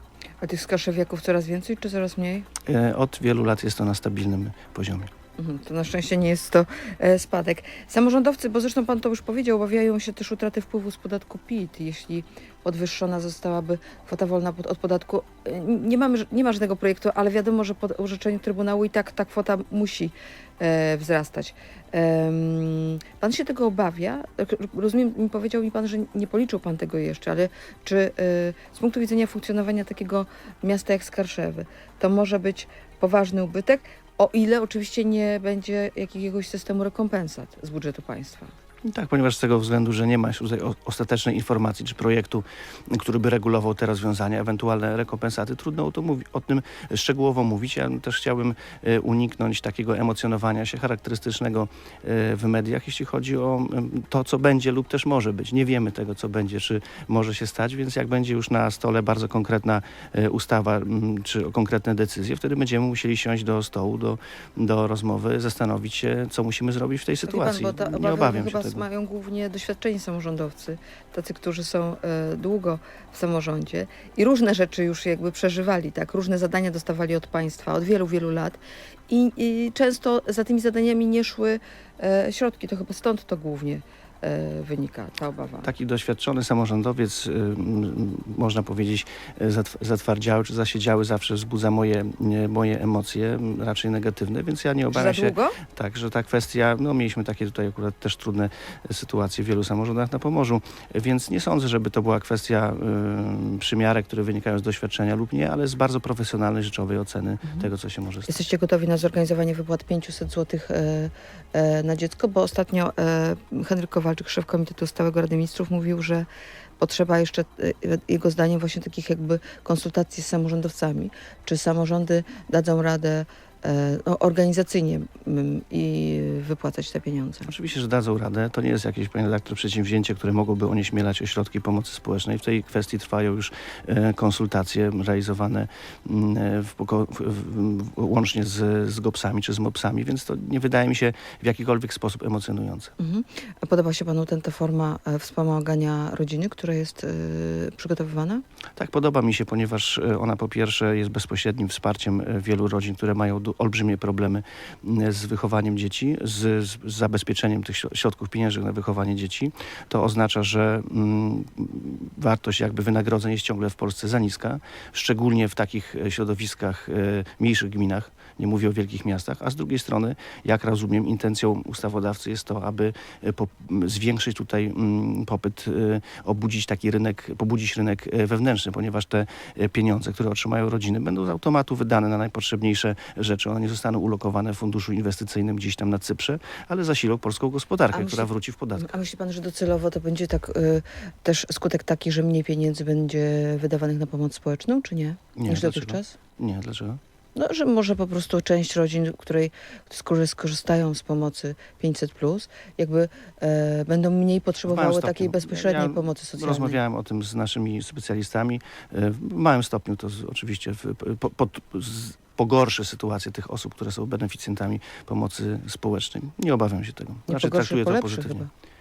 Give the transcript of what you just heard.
A tych skarszewiaków coraz więcej czy coraz mniej? E, Od wielu lat jest to na stabilnym poziomie. Mhm, To na szczęście nie jest to e, spadek. Samorządowcy, bo zresztą pan to już powiedział, obawiają się też utraty wpływu z podatku PIT, jeśli podwyższona zostałaby kwota wolna od podatku. E, Nie, mamy, nie ma żadnego projektu, ale wiadomo, że po orzeczeniu Trybunału i tak ta kwota musi wzrastać. Pan się tego obawia? Tak, Rozumiem, mi powiedział mi pan, że nie policzył pan tego jeszcze, ale czy e, z punktu widzenia funkcjonowania takiego miasta jak Skarszewy, to może być poważny ubytek? O ile oczywiście nie będzie jakiegoś systemu rekompensat z budżetu państwa. Tak, ponieważ z tego względu, że nie ma tutaj o- ostatecznej informacji czy projektu, który by regulował te rozwiązania, ewentualne rekompensaty, trudno o, to mówi, o tym szczegółowo mówić. Ja też chciałbym e, uniknąć takiego emocjonowania się charakterystycznego e, w mediach, jeśli chodzi o to, co będzie lub też może być. Nie wiemy tego, co będzie, czy może się stać, więc jak będzie już na stole bardzo konkretna e, ustawa czy konkretne decyzje, wtedy będziemy musieli siąść do stołu, do, do rozmowy, zastanowić się, co musimy zrobić w tej sytuacji. Pan, Nie obawiam się tego. Mają głównie doświadczeni samorządowcy, tacy, którzy są e, długo w samorządzie i różne rzeczy już jakby przeżywali, tak, różne zadania dostawali od państwa od wielu, wielu lat i, i często za tymi zadaniami nie szły e, środki, to chyba stąd to głównie wynika, ta obawa. Taki doświadczony samorządowiec, y, m, można powiedzieć, y, zatw- zatwardziały czy zasiedziały zawsze wzbudza moje, moje emocje, raczej negatywne, więc ja nie obawiam się, tak, że ta kwestia, no mieliśmy takie tutaj akurat też trudne y, sytuacje w wielu samorządach na Pomorzu, y, więc nie sądzę, żeby to była kwestia y, przymiarek, które wynikają z doświadczenia lub nie, ale z bardzo profesjonalnej, rzeczowej oceny Mhm. tego, co się może stać. Jesteście gotowi na zorganizowanie wypłat 500 zł e, e, na dziecko? Bo ostatnio e, Henryk Kowalczyk, szef Komitetu Stałego Rady Ministrów, mówił, że potrzeba jeszcze, e, jego zdaniem, właśnie takich jakby konsultacji z samorządowcami. Czy samorządy dadzą radę organizacyjnie mm, i wypłacać te pieniądze? Oczywiście, że dadzą radę. To nie jest jakieś, panie redaktor, przedsięwzięcie, które mogłoby onieśmielać ośrodki pomocy społecznej. W tej kwestii trwają już e, konsultacje realizowane mm, e, w, w, łącznie z, z GOPS-ami czy z MOPS-ami, więc to nie wydaje mi się w jakikolwiek sposób emocjonujące. Mhm. A Podoba się panu ten, ta forma e, wspomagania rodziny, która jest e, przygotowywana? Tak, podoba mi się, ponieważ e, ona po pierwsze jest bezpośrednim wsparciem e, wielu rodzin, które mają olbrzymie problemy m, z wychowaniem dzieci, z, z zabezpieczeniem tych śro- środków pieniężnych na wychowanie dzieci. To oznacza, że mm, wartość jakby wynagrodzeń jest ciągle w Polsce za niska, szczególnie w takich e, środowiskach, e, mniejszych gminach, nie mówię o wielkich miastach, a z drugiej strony, jak rozumiem, intencją ustawodawcy jest to, aby e, po, zwiększyć tutaj popyt, e, obudzić taki rynek, pobudzić rynek e, wewnętrzny, ponieważ te pieniądze, które otrzymają rodziny, będą z automatu wydane na najpotrzebniejsze rzeczy. One nie zostaną ulokowane w funduszu inwestycyjnym gdzieś tam na Cyprze, ale zasilą polską gospodarkę, myśli- która wróci w podatek. A myśli pan, że docelowo to będzie tak y, też skutek taki, że mniej pieniędzy będzie wydawanych na pomoc społeczną, czy nie? Nie, niż dotychczas? Nie, dlaczego? No, że może po prostu część rodzin, której skorzystają z pomocy 500, jakby e, będą mniej potrzebowały takiej bezpośredniej Ja pomocy socjalnej. Rozmawiałem o tym z naszymi specjalistami. E, W małym stopniu to z, oczywiście w, po, po, z, pogorszy sytuację tych osób, które są beneficjentami pomocy społecznej. Nie obawiam się tego. Nie pogorszy, traktuję to pozytywnie. chyba.